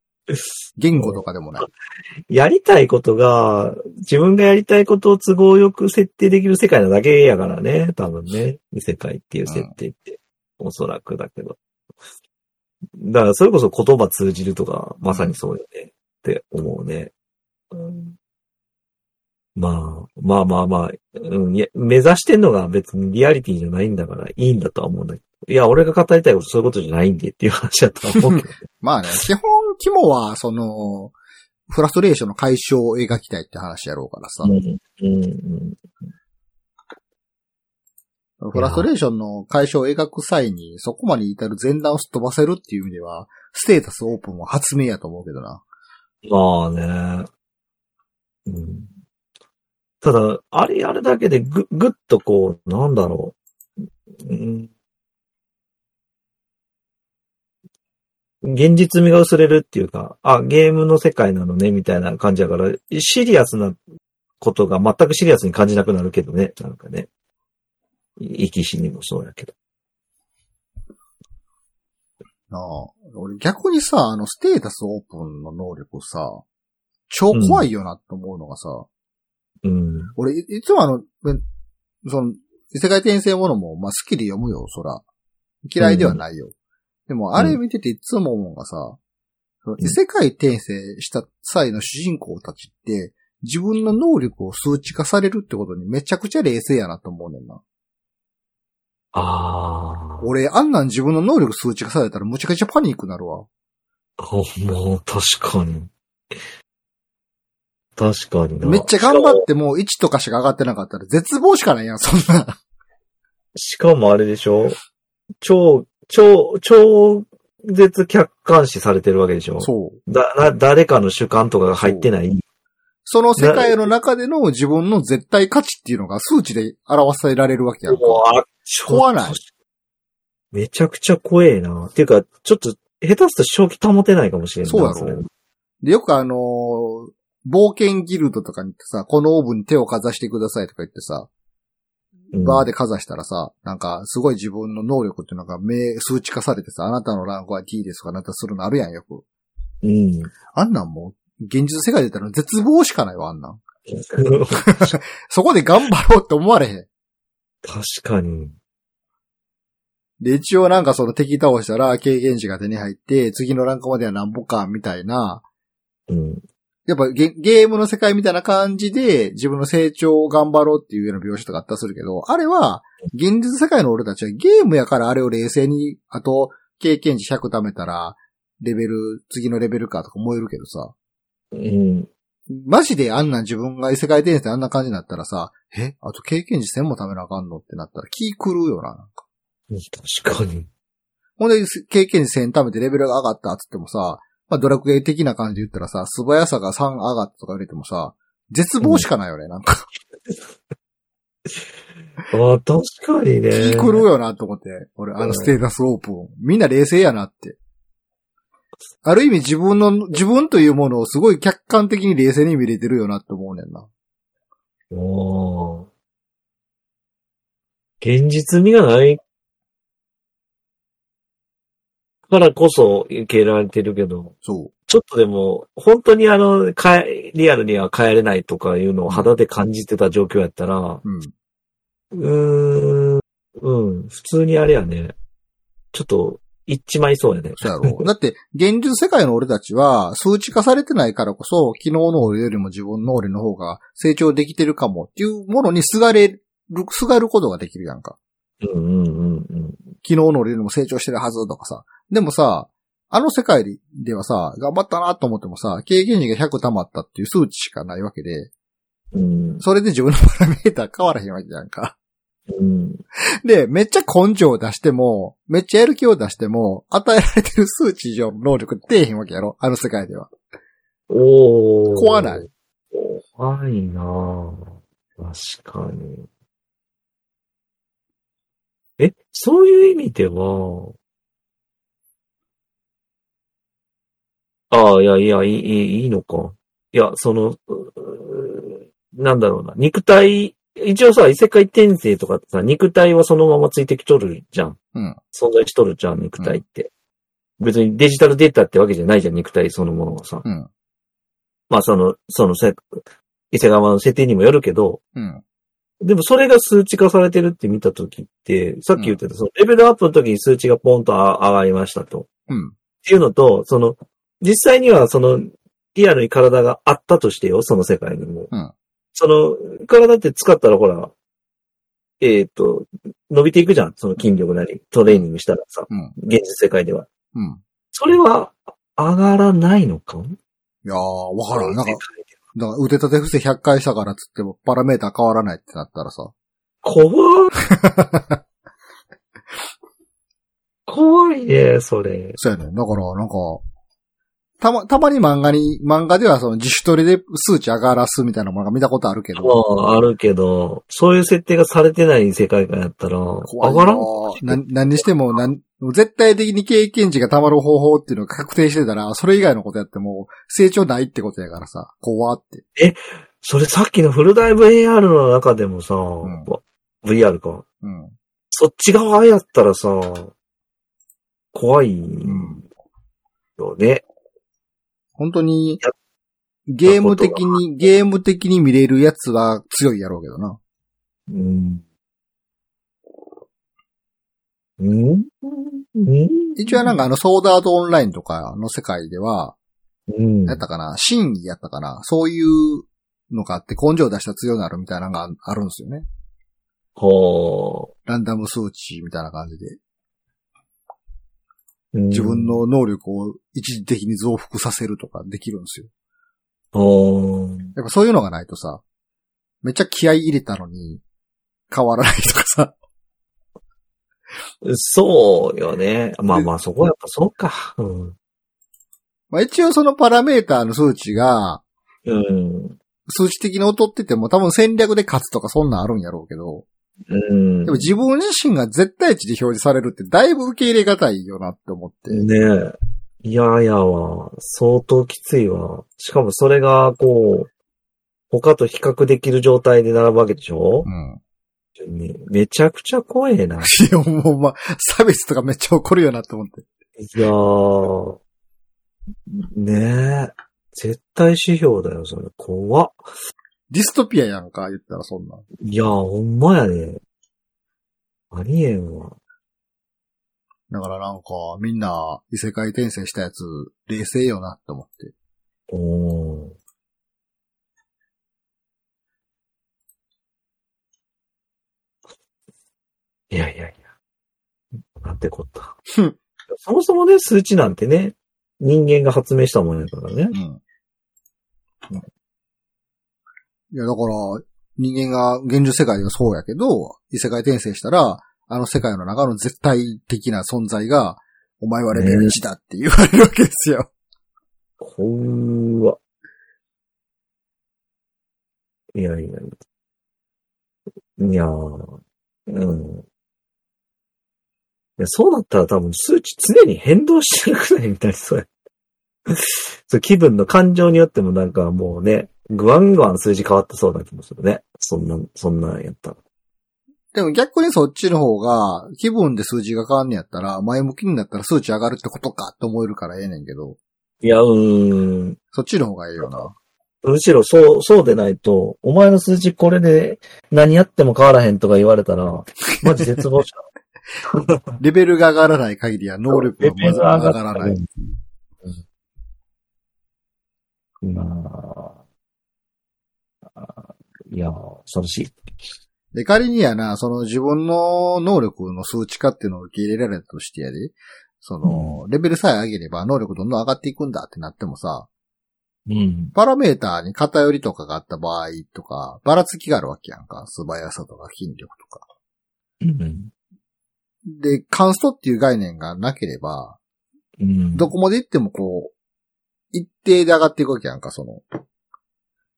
言語とかでもない。やりたいことが、自分がやりたいことを都合よく設定できる世界なだけやからね、多分ね。異世界っていう設定って、おそらくだけど。だから、それこそ言葉通じるとか、まさにそうよね、って思うね。まあ、まあまあまあ、うん、いや目指してんのが別にリアリティじゃないんだから、いいんだとは思うんだけど。いや、俺が語りたいことそういうことじゃないんでっていう話だとは思うけど。まあね、基本肝は、その、フラストレーションの解消を描きたいって話やろうからさ。うん、うん、うん。フラストレーションの解消を描く際に、そこまで至る前段をすっ飛ばせるっていう意味では、ステータスオープンは発明やと思うけどな。まあね。うん、ただ、あれあれだけでぐ、ぐっとこう、なんだろう。うん、現実味が薄れるっていうか、あ、ゲームの世界なのね、みたいな感じだから、シリアスなことが全くシリアスに感じなくなるけどね、なんかね。い生き死にもそうやけど。なあ俺逆にさ、あの、ステータスオープンの能力さ、超怖いよなって思うのがさ、うん。俺い、いつもあの、えその、異世界転生ものも、まあ、好きで読むよ、そら。嫌いではないよ。でも、あれ見てていつも思うのがさ、その異世界転生した際の主人公たちって、自分の能力を数値化されるってことにめちゃくちゃ冷静やなと思うねんな。ああ。俺、あんなん自分の能力数値化されたらむちゃくちゃパニックになるわ。ほもう、確かに。確かにな。めっちゃ頑張ってもう1とかしか上がってなかったら絶望しかないやん、そんな。しかもしかもあれでしょ超、超、超絶客観視されてるわけでしょそう。だ、な、誰かの主観とかが入ってない。その世界の中での自分の絶対価値っていうのが数値で表されられるわけやんか。うわちょっと怖ないめちゃくちゃ怖えな。っていうか、ちょっと、下手すと正気保てないかもしれんない。そうやろれで、よくあのー冒険ギルドとかに行ってさ、このオーブンに手をかざしてくださいとか言ってさ、うんバーでかざしたらさ、なんかすごい自分の能力っていうのが目、数値化されてさ、あなたのランクは D ですとかなんかするのあるやん、よく。うん。あんなんもう、現実世界で言ったら絶望しかないわ、あんなん。 確そこで頑張ろうって思われへん。かに。で、一応なんかその敵倒したら経験値が手に入って、次のランクまではなんぼか、みたいな、うん。やっぱゲゲームの世界みたいな感じで自分の成長を頑張ろうっていうような描写とかあったりするけど、あれは現実世界の俺たちはゲームやからあれを冷静に、あと、経験値100貯めたら、レベル、次のレベルかとか思えるけどさ、うん。マジであんなん自分が異世界転生あんな感じになったらさ、えあと経験値1000も貯めなあかんのってなったら気狂うよな。確かに。ほんで、経験値1000貯めてレベルが上がったっつってもさ、まあドラクエ的な感じで言ったらさ、素早さが3上がったとか言われてもさ、絶望しかないよね、なんか。ああ、確かにね。気狂うよなと思って、俺、あうのんステータスオープン。みんな冷静やなって。ある意味自分の、自分というものをすごい客観的に冷静に見れてるよなって思うねんな。ああ。現実味がないからこそ受け入れられてるけど、そちょっとでも、本当にあの、かえリアルには帰れないとかいうのを肌で感じてた状況やったら、う。うん。うーん、うん、普通にあれやね。ちょっと、いっちまいそうやね。そうや ろ。だって、現実世界の俺たちは数値化されてないからこそ、昨日の俺よりも自分の俺の方が成長できてるかもっていうものにすがれる、すがることができるやんか。うんうんうんうん。昨日の俺よりも成長してるはずとかさ。でもさ、あの世界ではさ、頑張ったなと思ってもさ、経験値が100溜まったっていう数値しかないわけで、うん、それで自分のパラメーター変わらへんわけやんか。 うん、で、めっちゃ根性を出しても、めっちゃやる気を出しても、与えられてる数値以上の能力出えへんわけやろあの世界では。おー怖ない。怖いなぁ確かに。え、そういう意味では、ああ、いや、いや、いいいい、いいのか。いや、その、うーなんだろうな。肉体、一応さ、異世界転生とかってさ、肉体はそのままついてきとるじゃん。うん存在しとるじゃん、肉体って。別にデジタルデータってわけじゃないじゃん、肉体そのものはさ。うん。まあその、そのせ、伊勢川の設定にもよるけど、うん。でもそれが数値化されてるって見たときって、さっき言ってた、そのレベルアップの時に数値がポンとあ上がりましたと。っうん。ていうのと、その、実際にはその、リアルに体があったとしてよ、その世界にも。うんその、体って使ったらほら、えっ、と、伸びていくじゃん、その筋力なり、トレーニングしたらさ、うん現実世界では。うん。それは上がらないのかいやー、わからん。なんか世界、でだから腕立て伏せ100回したからっつっても、パラメーター変わらないってなったらさ。怖い。怖いね、それ。そうやね。だから、なんか、たま、たまに漫画に、漫画ではその自主トレで数値上がらすみたいなものが見たことあるけど。まあ、あるけど、そういう設定がされてない世界観やったら、怖い上よがらんな、何にしても、なん、絶対的に経験値が溜まる方法っていうのが確定してたら、それ以外のことやっても、成長ないってことやからさ、怖って。それさっきのフルダイブ AR の中でもさ、ん VR か。うん。そっち側やったらさ、怖いんよね。本当に、ゲーム的に、ゲーム的に見れるやつは強いやろうけどな。うん。うんうん一応なんかあの、ソードアートオンラインとかの世界では、うん。やったかな、真意やったかな、そういうのがあって根性出したら強くなるみたいなのがあるんですよね。はあ。ランダム数値みたいな感じで。うん自分の能力を一時的に増幅させるとかできるんですよ。あーやっぱそういうのがないとさ、めっちゃ気合い入れたのに、変わらないとかさ。 そうよね。まあでまあ、そこはやっぱそうか。うん。まあ一応そのパラメーターの数値が、うん。数値的に劣ってても多分戦略で勝つとかそんなんあるんやろうけど、うんでも。自分自身が絶対値で表示されるってだいぶ受け入れがたいよなって思って。ねえ。いやいやは、相当きついわ。しかもそれが、こう、他と比較できる状態で並ぶわけでしょうん。ねめちゃくちゃ怖えな。 いや、もうまあ、差別とかめっちゃ怒るよなって思って。いやー。ねえ。絶対指標だよ、それ。怖っ。ディストピアやんか、言ったらそんなん。いやー、ほんまやね。ありえんわ。だからなんか、みんな異世界転生したやつ、冷静よなって思って。おー。いやいやいや。なんてこったふん。そもそもね、数値なんてね、人間が発明したものやからね。うん。いや、だから、人間が現実世界ではそうやけど、異世界転生したら、あの世界の中の絶対的な存在が、お前はレベル1だって言われるわけですよ。こうわ。いやいや。いやーうん。いや、そうなったら多分数値常に変動してるくらいになりそうや。 そう気分の感情によってもなんかもうね、ぐわんぐわん数字変わってそうな気もするね。そんな、そんなんやったら。でも逆にそっちの方が、気分で数字が変わんねやったら、前向きになったら数値上がるってことかと思えるからええねんけど、いや、うーん。そっちの方がええよな。むしろそう、そうでないと、お前の数値これで何やっても変わらへんとか言われたら、マジ絶望しかレベルが上がらない限りは能力がまず上がらない。。うんまあ、あいや、恐ろしい。で、仮にやな、その自分の能力の数値化っていうのを受け入れられたとしてやで、その、レベルさえ上げれば能力どんどん上がっていくんだってなってもさ、うん。パラメーターに偏りとかがあった場合とか、ばらつきがあるわけやんか。素早さとか筋力とか。うん。で、カンストっていう概念がなければ、うん。どこまで行ってもこう、一定で上がっていくわけやんか、その、